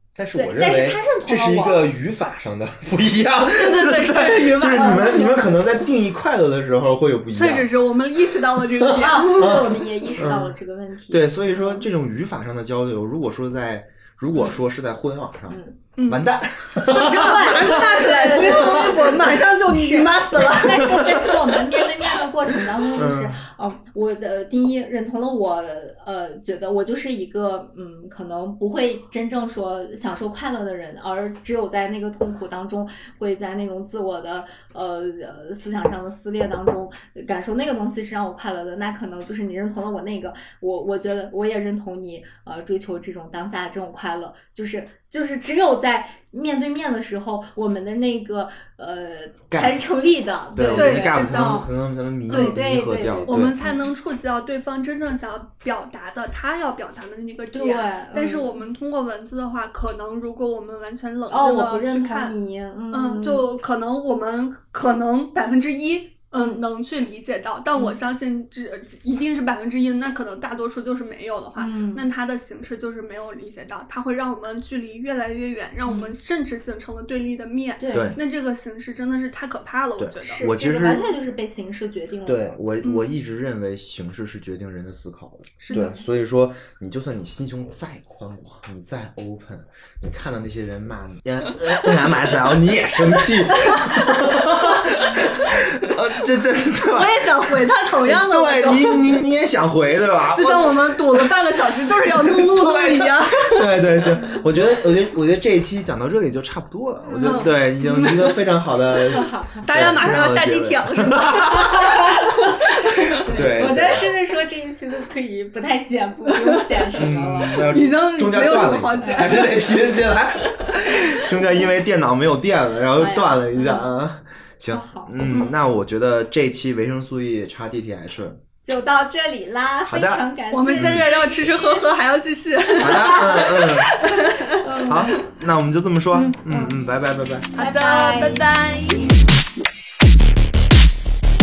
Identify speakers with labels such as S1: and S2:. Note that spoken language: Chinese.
S1: 但是
S2: 对
S1: 我认
S2: 但是
S1: 为
S2: 他认同
S1: 这是
S2: 了
S1: 一
S2: 我
S1: 个语法上的不一样，
S3: 对对对，对，
S1: 就
S3: 明
S1: 是
S3: 白了
S1: 你们你们可能在定义快乐的时候会有不一
S3: 确实
S1: 样。
S3: 是我们意识到了这个点。
S2: 哦我们也意识到了这个问题。
S1: 对，所以说这种语法上的交流，如果说在如果说是在互联网上，
S2: 嗯
S3: 嗯
S1: 完蛋，
S3: 真的马上就骂起来，新浪微博马上就你
S2: 是
S3: 骂死了。
S2: 但是但是我们面对面的过程当中，就是
S1: 嗯
S2: 哦，我的第一认同了我，呃，觉得我就是一个，嗯，可能不会真正说享受快乐的人，而只有在那个痛苦当中，会在那种自我的呃呃思想上的撕裂当中，感受那个东西是让我快乐的。那可能就是你认同了我那个，我我觉得我也认同你，呃，追求这种当下这种快乐，就是就是只有在面对面的时候，我们的那个呃
S1: 感
S2: 才是成立的，
S1: 对，
S2: 对
S1: 我们的
S2: 对
S1: gap
S2: 是
S1: 才
S2: 的
S1: 能才能才能弥
S2: 对对
S1: 弥合
S2: 对
S1: 掉。
S2: 对
S3: 我们才能触及到对方真正想要表达的，他要表达的那个
S2: 对
S3: 点。，但是
S2: 嗯
S3: 我们通过文字的话，可能如果我们完全冷
S2: 哦，
S3: 静
S2: 我不
S3: 的
S2: 认
S3: 去看，
S2: 同你，嗯，
S3: 嗯，就可能我们可能百分之一，嗯，能去理解到，但我
S2: 嗯
S3: 相信只一定是百分之一，那可能大多数就是没有的话，
S2: 嗯，
S3: 那它的形式就是没有理解到，它会让我们距离越来越远，让我
S1: 嗯
S3: 们甚至形成了对立的面。
S2: 对
S1: 对
S3: 那这个形式真的是太可怕了，我
S1: 对
S3: 觉得。
S2: 是
S1: 我
S2: 这
S1: 其
S2: 个
S1: 实
S2: 完全就是被形式决定了，
S1: 对我
S3: 嗯
S1: 我一直认为形式是决定人的思考的，
S3: 是的
S1: 对，所以说你就算你心胸再宽广，你再 open，你看到那些人骂你呃 NMSL，你也生气， 呃，这这对吧
S3: 我？也想回他同样的，我
S1: 对
S3: 就
S1: 你你你也想回对吧？
S3: 就像我们堵了半个小时就是要录录的一样。
S1: 对对行，我觉得我觉得我觉得这一期讲到这里就差不多了，我觉得
S3: 嗯
S1: 对已经一个非常好 的
S3: 大家马上要下地铁了，是吧？
S1: 对
S2: 我觉
S1: 对
S2: 得甚至说这一期都可以不太剪， 不用剪什么了。
S1: 嗯那
S3: 已经
S1: 中间
S3: 没有
S1: 断
S3: 什
S1: 了
S3: 么好
S1: 一
S3: 解
S1: 下， 还是得拼起来。 中间因为电脑没有电了，然后
S2: 哎呀
S1: 断了一下啊。行
S2: 好，
S1: 嗯，那我觉得这期维生素 E 插 DTH，
S2: 就到这里啦，
S1: 好
S2: 非
S1: 的
S2: 常感谢。
S3: 我们接着要吃吃喝喝，还要继续。
S1: 好的，嗯 嗯，好，那我们就这么说，嗯嗯，拜拜拜拜。
S3: 好的，
S2: 拜拜
S3: 拜拜。